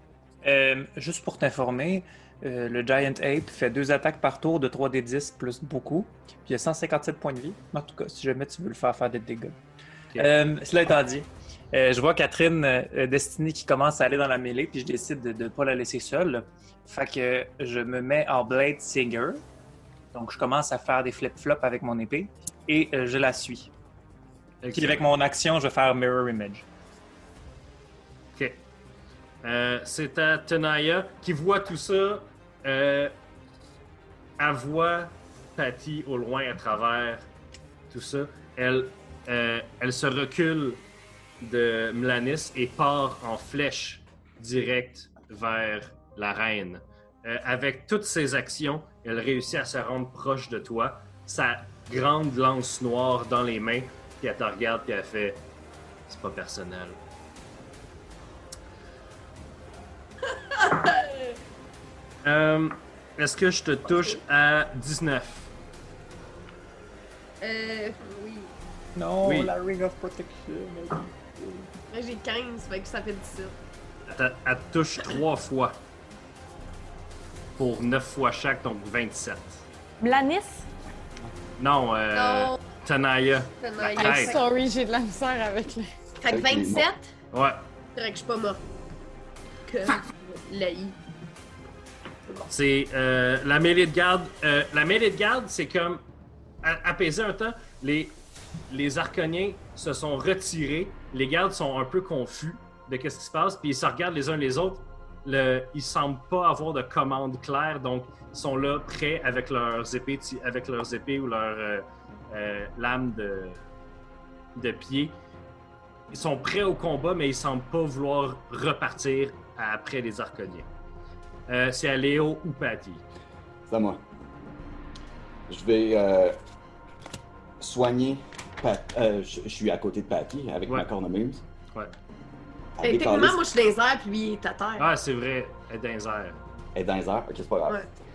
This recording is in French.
Euh, juste pour t'informer, euh, le Giant Ape fait deux attaques par tour de 3d10 plus beaucoup. Puis il a 157 points de vie. En tout cas, si jamais tu veux le faire faire des dégâts. Euh, cela étant dit, euh, je vois Catherine euh, euh, Destinée qui commence à aller dans la mêlée, puis je décide de ne pas la laisser seule. Fait que je me mets en Blade Singer. Donc je commence à faire des flip-flops avec mon épée et euh, je la suis. Puis Excellent. avec mon action, je vais faire Mirror Image. Ok. Euh, c'est à Tenaya qui voit tout ça. Euh, elle voit Patty au loin à travers tout ça. Elle, euh, elle se recule de Mlanis et part en flèche directe vers la reine. Euh, avec toutes ses actions, elle réussit à se rendre proche de toi. Sa grande lance noire dans les mains, puis elle te regarde, puis elle fait C'est pas personnel. Euh, Est-ce que je te touche à 19? Euh, oui. Non, Oui. la Ring of Protection. Là, j'ai 15, fait que ça fait 17. Elle te- elle te touche 3 fois. Pour 9 fois chaque, donc 27. Mlanis? Non, euh, Non, Tanaya. Tanaya. La I'm tête. sorry, j'ai de la misère avec lui. Fait que 27, Ouais, c'est vrai que je suis pas morte. Que la I. c'est euh, la mêlée de garde. euh, la mêlée de garde, c'est comme a- apaiser un temps. Les, les arconiens se sont retirés. Les gardes sont un peu confus de qu'est-ce qui se passe, puis ils se regardent les uns les autres. Le, ils semblent pas avoir de commande claire, donc ils sont là prêts avec leurs épées, ti- avec leurs épées ou leurs euh, euh, lames de, de pied. Ils sont prêts au combat, mais ils semblent pas vouloir repartir après les arconiens. Euh, c'est à Léo ou Patty. C'est à moi. Je vais euh, soigner. Pat- euh, je, je suis à côté de Patty avec Ouais. ma cornemuse. Ouais. Fait Elle que est parlée, Ben, techniquement, moi, je suis dans les airs, puis lui, il est à terre. Ah, c'est vrai, elle est dans les airs. elle est dans les airs. Ok, c'est pas grave. Ouais.